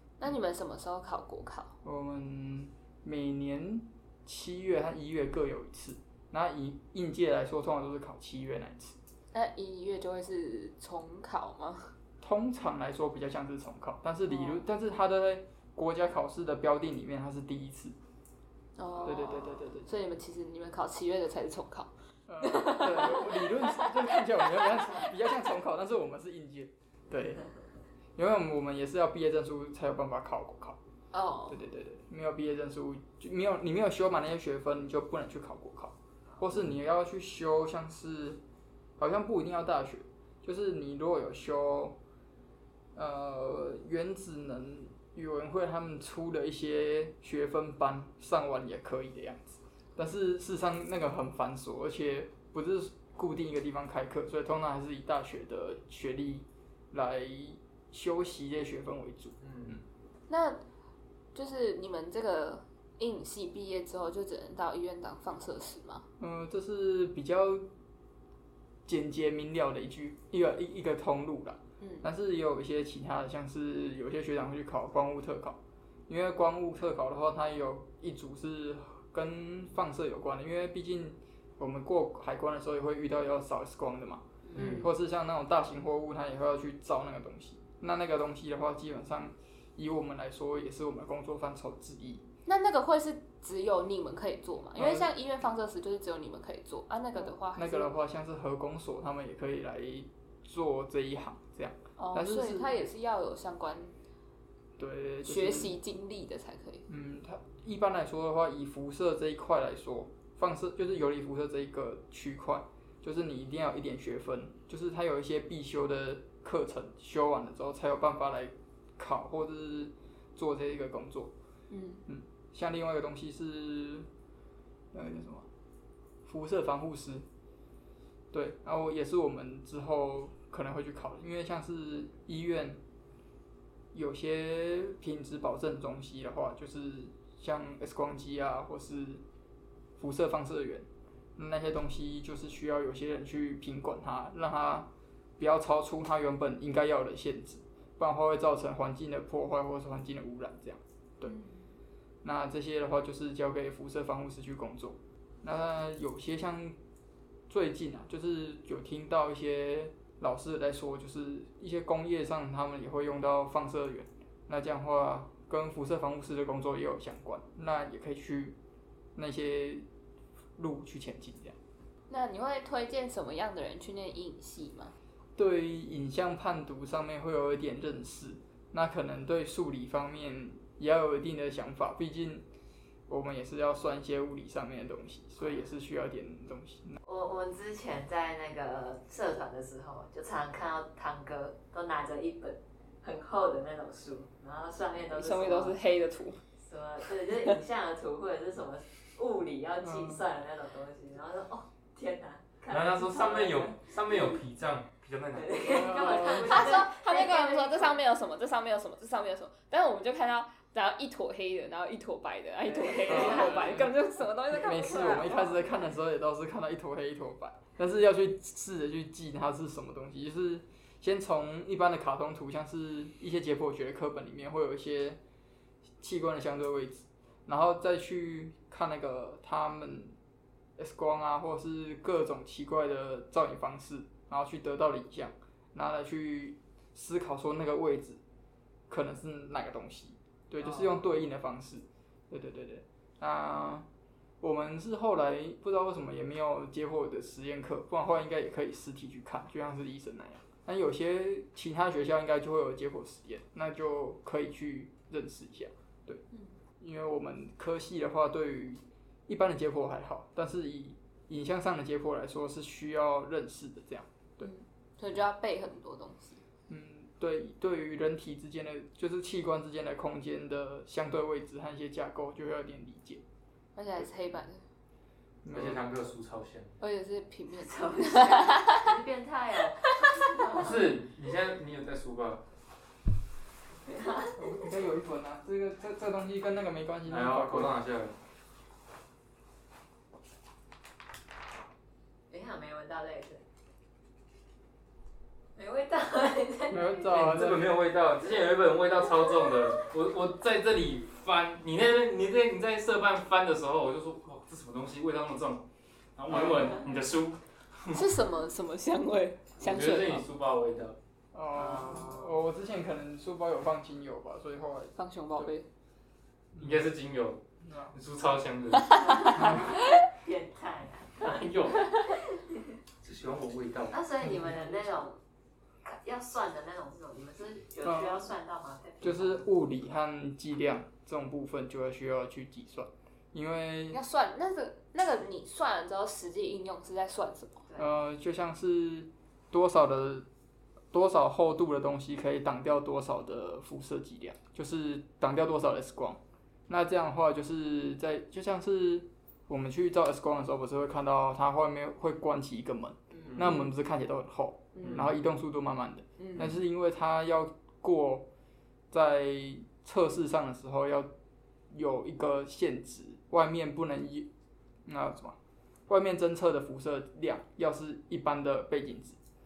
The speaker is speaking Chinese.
那你们什么时候考国考？我们每年七月和一月各有一次，那以应届来说，通常都是考七月那一次。那一月就会是重考吗？通常来说比较像是重考，但是理论，哦但是它在国家考试的标定里面，它是第一次。哦，对对对对对对。所以你们其实你们考七月的才是重考。呃， 对，理论就看起来我们比较像比较像重考，但是我们是应届。对，因为我们我们也是要毕业证书才有办法考国考。哦对对对对，没有毕业证书，就没有你没有修满那些学分，你就不能去考国考，或是你要去修像是，好像不一定要大学，就是你如果有修，呃，原子能语文会他们出的一些学分班上完也可以的样子，但是事实上那个很繁琐，而且不是固定一个地方开课，所以通常还是以大学的学历来修习这些学分为主。嗯，那就是你们这个英语系毕业之后就只能到医院当放射师吗？嗯，这是比较简洁明了的一句一个一一个通路啦。嗯，但是也有一些其他的，像是有些学长会去考光物特考，因为光物特考的话，它有一组是跟放射有关的，因为毕竟我们过海关的时候也会遇到要扫 X 光的嘛，嗯或是像那种大型货物，它也会要去照那个东西。那那个东西的话，基本上以我们来说，也是我们工作范畴之一。那那个会是只有你们可以做吗？因为嗯像医院放射师就是只有你们可以做啊，那个的话还那是个的话，像是核工所，他们也可以来做这一行，这样哦，但是所以是他也是要有相关对、就是学。习经历的才可以。嗯，它一般来说的话，以辐射这一块来说，放射就是游离辐射这一个区块，就是你一定要有一点学分，就是它有一些必修的课程，修完了之后才有办法来考或者是做这一个工作。嗯，像另外一个东西是那个叫什么辐射防护师，对，然后也是我们之后可能会去考的，因为像是医院有些品质保证东西的话，就是像 X 光机啊，或是辐射放射源那些东西，就是需要有些人去品管它，让它不要超出它原本应该要有的限制，不然的话会造成环境的破坏或是环境的污染这样。对，嗯那这些的话就是交给辐射防护师去工作。那有些像最近啊，就是有听到一些老师在说，就是一些工业上他们也会用到放射源，那这样的话跟辐射防护师的工作也有相关，那也可以去那些路去前进这样。那你会推荐什么样的人去念影系吗？对于影像判读上面会有一点认识，那可能对数理方面也要有一定的想法，毕竟我们也是要算一些物理上面的东西，所以也是需要一点东西。我我们之前在那个社团的时候，就常常看到堂哥都拿着一本很厚的那种书，然后上面都是上面都是黑的 图，什么，对，就是影像的图或者是什么物理要计嗯算的那种东西，然后说哦天哪，看然后他说上面有上面有脾脏，脾脏在哪？对 根本看不出哦他来说他就跟我们说这上面有什么，这上面有什么，这上面有什么，但是我们就看到然后一坨黑的，然后一坨白的，然后啊一坨黑的，一坨白的，根本就什么东西都看每不出次来。我们一开始在看的时候，也都是看到一坨黑一坨白，但是要去试着去记它是什么东西，就是先从一般的卡通图，像是一些解剖学课本里面会有一些器官的相对位置，然后再去看那个他们 X 光啊，或者是各种奇怪的造影方式，然后去得到理想，然后来去思考说那个位置可能是哪个东西，对，就是用对应的方式，对对对对，那。我们是后来不知道为什么也没有接获的实验课，不然的话应该也可以实体去看，就像是医生那样。但有些其他学校应该就会有解剖实验，那就可以去认识一下。对，因为我们科系的话，对于一般的解剖还好，但是以影像上的解剖来说是需要认识的。这样，所以就要背很多东西。嗯，对，对于人体之间的就是器官之间的空间的相对位置和一些架构，就会有点理解。而且还是黑板的，嗯而且堂哥的书超香。而且是平面超级像变态 哦。不是，你现在你有在书吧？我应该有一本啊，这个这这东西跟那个没关系。来哦，口罩拿下来。等一下哎没闻到类似，没味道， 你在没有找哎啊，你这本没有味道，之前有一本味道超重的，我我在这里翻，你那边你在你在社办翻的时候，我就说哇，这什么东西味道那么重，然后闻一闻嗯你的书， 是什么什么香味？我香觉得水是吗你？书包的味道。哦，我我之前可能书包有放精油吧，所以后来放熊宝贝，应该是精油，那你书超香 的。变态啊！哪有？ 只喜欢我味道。那所以你们的那种要算的那种是什么？你们是有需要算到吗？就是物理和剂量这种部分就会需要去计算，因为要算那个那个你算了之后，实际应用是在算什么？呃，就像是多少的多少厚度的东西可以挡掉多少的辐射剂量，就是挡掉多少的 X 光。那这样的话，就是在就像是我们去照 X 光的时候，不是会看到它后面会关起一个门，那门不是看起来都很厚，嗯然后移动速度慢慢的，嗯但是因为它要过在测试上的时候要有一个限值，外面不能一那什么，外面侦测的辐射量要是一般的背景值，